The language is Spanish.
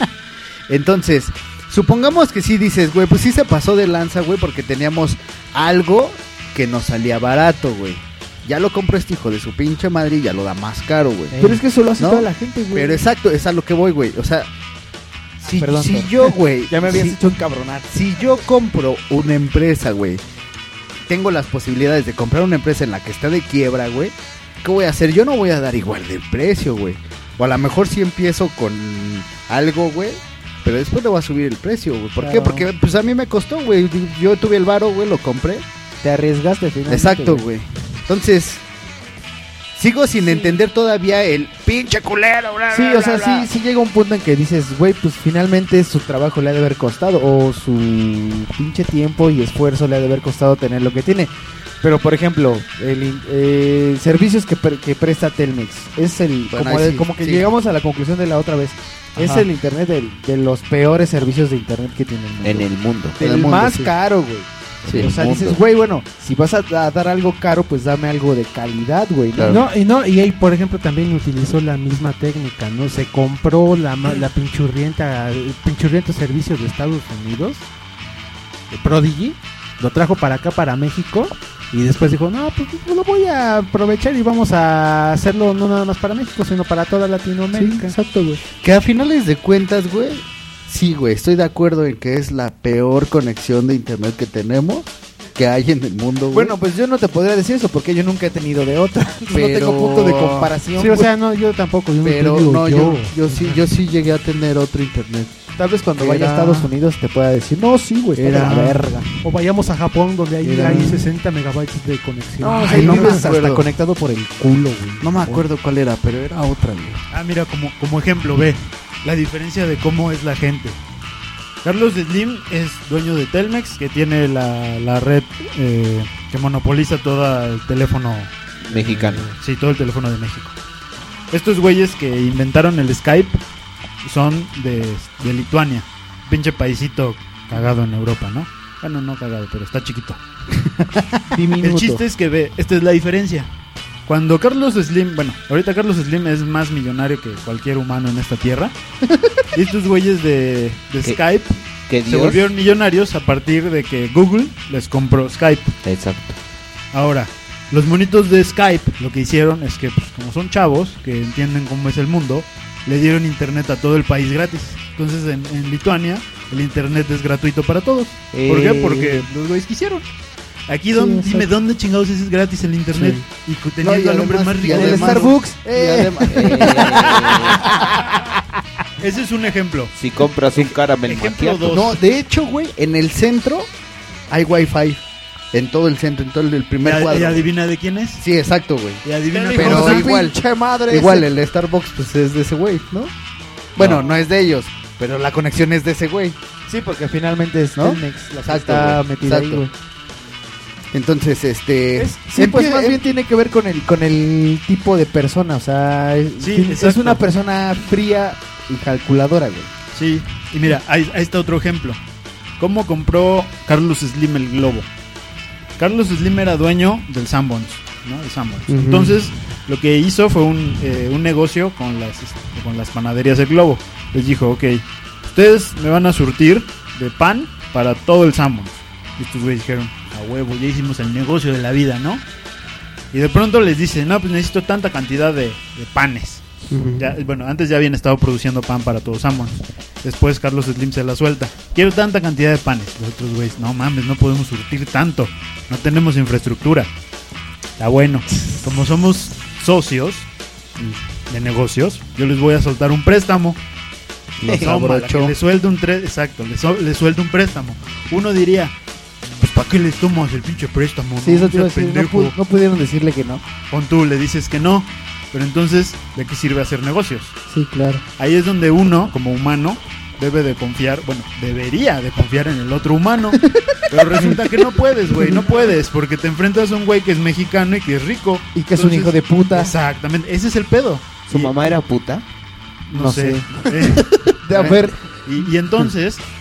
Entonces, supongamos que sí dices, güey, pues sí se pasó de lanza, güey, porque teníamos algo que nos salía barato, güey. Ya lo compró este hijo de su pinche madre y ya lo da más caro, güey. Pero es que eso lo hace No, toda la gente, güey. Pero exacto, es a lo que voy, güey. O sea, si, perdón, si perdón. yo, güey, Ya me habías si- hecho encabronar. Si yo compro una empresa, güey, tengo las posibilidades de comprar una empresa en la que está de quiebra, güey, ¿qué voy a hacer? Yo no voy a dar igual del precio, güey. O a lo mejor si empiezo con algo, güey, pero después le voy a subir el precio, güey. ¿Por qué? Claro. Porque pues a mí me costó, güey. Yo tuve el varo, güey, lo compré. Te arriesgaste finalmente. Exacto, güey. Entonces, sigo sin entender todavía el pinche culero, bla, Sí, bla, o sea, bla, bla. sí, sí llega un punto en que dices, güey, pues finalmente su trabajo le ha de haber costado, o su pinche tiempo y esfuerzo le ha de haber costado tener lo que tiene. Pero, por ejemplo, el in- eh, servicios que, pre- que presta Telmex, es el, Bueno, como, ahí de- sí, como que sí. llegamos a la conclusión de la otra vez, es Ajá. el internet del- de, los peores servicios de internet que tiene el mundo. En el mundo. Del del mundo, más sí. caro, güey. Sí, o sea, el dices, mundo. güey, bueno, si vas a, da- dar algo caro, pues dame algo de calidad, güey. ¿no? Claro. No, y no, y ahí, por ejemplo, también utilizó la misma técnica, ¿no? Se compró la, ma- la pinchurrienta, el pinchurriento servicio de Estados Unidos, de Prodigy, lo trajo para acá, para México, y después dijo, no, pues lo voy a aprovechar y vamos a hacerlo no nada más para México, sino para toda Sí, Latinoamérica. exacto, güey. Que a finales de cuentas, güey, Sí, güey, estoy de acuerdo en que es la peor conexión de internet que tenemos, que hay en el mundo, güey. Bueno, pues yo no te podría decir eso porque yo nunca he tenido de otra. Pues Pero... No Pero- tengo punto de comparación. Sí, o güey. sea, no, yo tampoco. Yo pero digo no, yo, yo. yo sí, yo sí llegué a tener otro internet. Tal vez cuando Era- vaya a Estados Unidos te pueda decir, no, sí, güey, está de la Era- verga. O vayamos a Japón donde hay, Era- hay 60 megabytes de conexión. No, Ahí no me vives hasta acuerdo. conectado por el culo, güey. No me acuerdo cuál era, pero era otra, güey. Ah, mira, como, como ejemplo, ve la diferencia de cómo es la gente. Carlos Slim es dueño de Telmex, que tiene la, la red eh, que monopoliza todo el teléfono Mexicano. eh, sí, todo el teléfono de México. Estos güeyes que inventaron el Skype son de, de Lituania, pinche paisito cagado en Europa, ¿no? Bueno, no cagado, pero está chiquito. El chiste es que ve, esta es la diferencia. Cuando Carlos Slim, bueno, ahorita Carlos Slim es más millonario que cualquier humano en esta tierra. y estos güeyes de, de Que- Skype Que se Dios- volvieron millonarios a partir de que Google les compró Skype. Exacto. Ahora, los monitos de Skype lo que hicieron es que, pues, como son chavos que entienden cómo es el mundo, le dieron internet a todo el país gratis. Entonces, en, en Lituania, el internet es gratuito para todos. ¿Por qué? Eh. Porque los güeyes quisieron. Aquí, don- dime, ¿dónde chingados es gratis el internet? Y cu- No, y teniendo al hombre además- más y rico además- del mundo. Starbucks, Y eh. además- Ese es un ejemplo. Si compras un caramel Ejemplo macchiato, dos. No, de hecho, güey, en el centro hay wifi. En todo el centro, en todo el Y, primer a- y cuadro. güey. adivina de quién es. Sí, exacto, güey. Y adivina Pero cómo se- igual, madre. Igual el Starbucks pues es de ese güey, ¿no? Bueno, no. es de ellos, pero la conexión es de ese güey. Sí, porque finalmente es ¿No? Telmex la que Exacto, está güey, metida ahí, exacto. güey. Entonces, este Es- sí, pues empie- más bien tiene que ver con el con el tipo de persona, o sea, es- Sí, es exacto. una persona fría y calculadora, güey. Sí, y mira, ahí, ahí está otro ejemplo. ¿Cómo compró Carlos Slim el globo? Carlos Slim era dueño del Sanborns, ¿no? El Sanborns. Ujú. Entonces, lo que hizo fue un, eh, un negocio con las, este, con las panaderías del globo. Les dijo, ok, ustedes me van a surtir de pan para todo el Sanborns. Y estos güeyes dijeron, a huevo, ya hicimos el negocio de la vida, ¿no? Y de pronto les dice, no, pues necesito tanta cantidad de, de panes. Ya, bueno, antes ya habían estado produciendo pan para todos Sanborns. Después Carlos Slim se la suelta. Quiero tanta cantidad de panes. Los otros güeyes, no mames, no podemos surtir tanto. No tenemos infraestructura. Está bueno. Como somos socios de negocios, yo les voy a soltar un préstamo. Nos Tómala, abrochó. que les suelto un tre- exacto, les, so- les suelto un préstamo. Uno diría, pues ¿para qué les tomas el pinche préstamo? Sí, no? eso te iba a Seas decir, no, pendejo". pu- no pudieron decirle que no. Pon tú, le dices que no. Pero entonces, ¿de qué sirve hacer negocios? Sí, claro. Ahí es donde uno, como humano, debe de confiar, bueno, debería de confiar en el otro humano. Pero resulta que no puedes, güey, no puedes, porque te enfrentas a un güey que es mexicano y que es rico. Y que es un Entonces, hijo de puta. Exactamente, ese es el pedo. su Y- mamá era puta. No, no sé. sé. Eh, De- A ver, y, y entonces